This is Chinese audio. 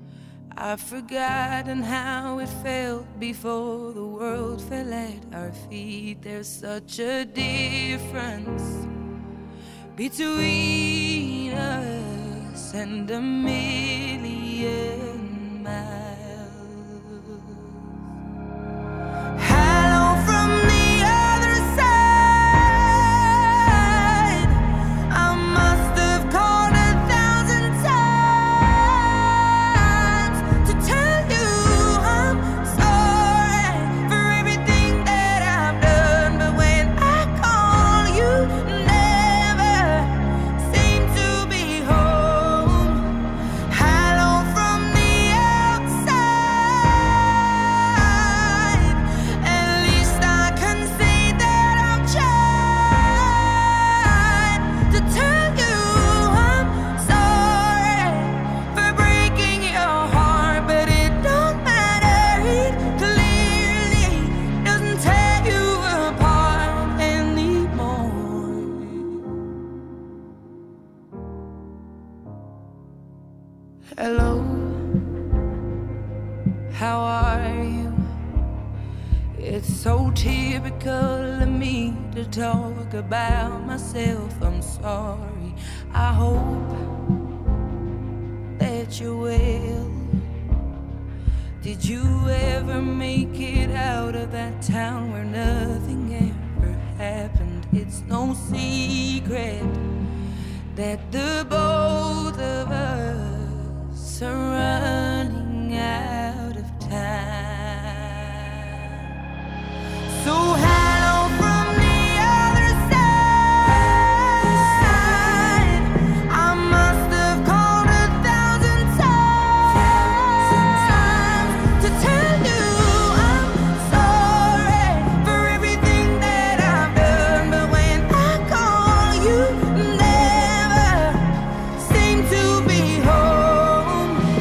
I've forgotten how it felt before the world fell at our feet. There's such a difference between us and a million miles. Hello from the other side. I must have called a thousand times to tell you I'm sorry for everything that I've done. But when I call, you never seem to be home. Hello from the outside. At least I can say that I've tried to tell you I'm sorry for breaking your heart, but it don't matter. It clearly doesn't tear you apart anymore. Hello, how are you? It's so typical of me to talk about myself. I'm sorry. I hope that you will. Did you ever make it out of that town where nothing ever happened? It's no secret that the both of us are running out of time. So hello from the other side. I must have called a thousand times to tell you I'm sorry for everything that I've done. But when I call, you never seem to be home.